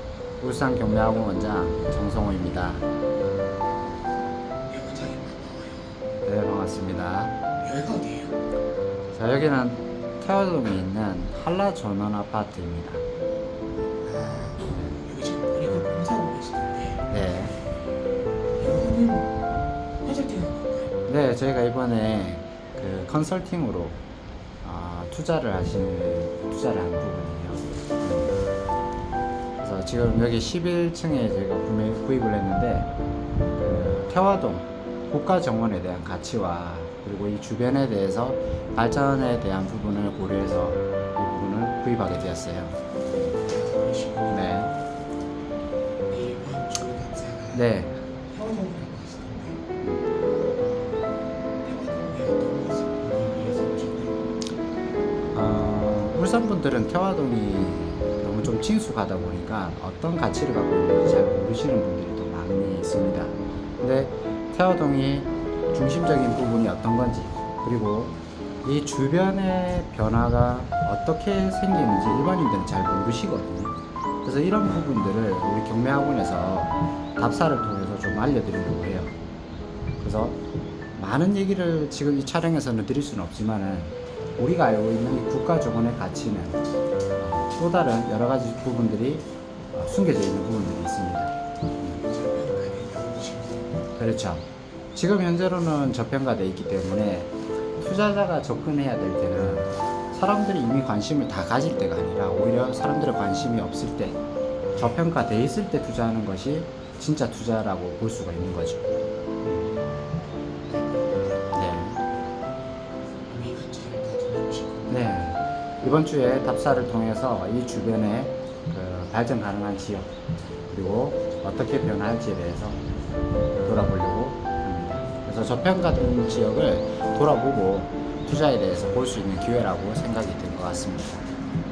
울산 경매학원 원장 정성호입니다. 반가워요. 네, 반갑습니다. 여기가 어디예요? 자, 여기는 태화동에 있는 한라 전원 아파트입니다. 여기 지금 보니까 공사하고 계시는데 네. 이거는 컨설팅 하는 건가요? 네, 저희가 이번에 그 컨설팅으로 아, 투자를 하신 투자를 한 부분이에요. 그래서 지금 여기 11층에 저희가 구매, 구입을 했는데 그 태화동 국가 정원에 대한 가치와 그리고 이 주변에 대해서 발전에 대한 부분을 고려해서 이 부분을 구입하게 되었어요. 네, 네, 어, 울산 분들은 태화동이 너무 좀 친숙하다 보니까 어떤 가치를 갖고 있는지 잘 모르시는 분들이 더 많이 있습니다. 근데 태화동이 중심적인 부분이 어떤 건지 그리고 이 주변의 변화가 어떻게 생기는지 일반인들은 잘 모르시거든요. 그래서 이런 부분들을 우리 경매학원에서 답사를 통해서 좀 알려드리려고 해요. 그래서 많은 얘기를 지금 이 촬영에서는 드릴 수는 없지만은 우리가 알고 있는 이 국가 정원의 가치는 어, 또 다른 여러 가지 부분들이 어, 숨겨져 있는 부분들이 있습니다. 그렇죠. 지금 현재로는 저평가돼 있기 때문에 투자자가 접근해야 될 때는 사람들이 이미 관심을 다 가질 때가 아니라 오히려 사람들의 관심이 없을 때 저평가돼 있을 때 투자하는 것이 진짜 투자라고 볼 수가 있는 거죠. 이번 주에 답사를 통해서 이 주변의 그 발전 가능한 지역 그리고 어떻게 변화할지에 대해서 돌아보려고 합니다. 그래서 저평가된 지역을 돌아보고 투자에 대해서 볼 수 있는 기회라고 생각이 든 것 같습니다.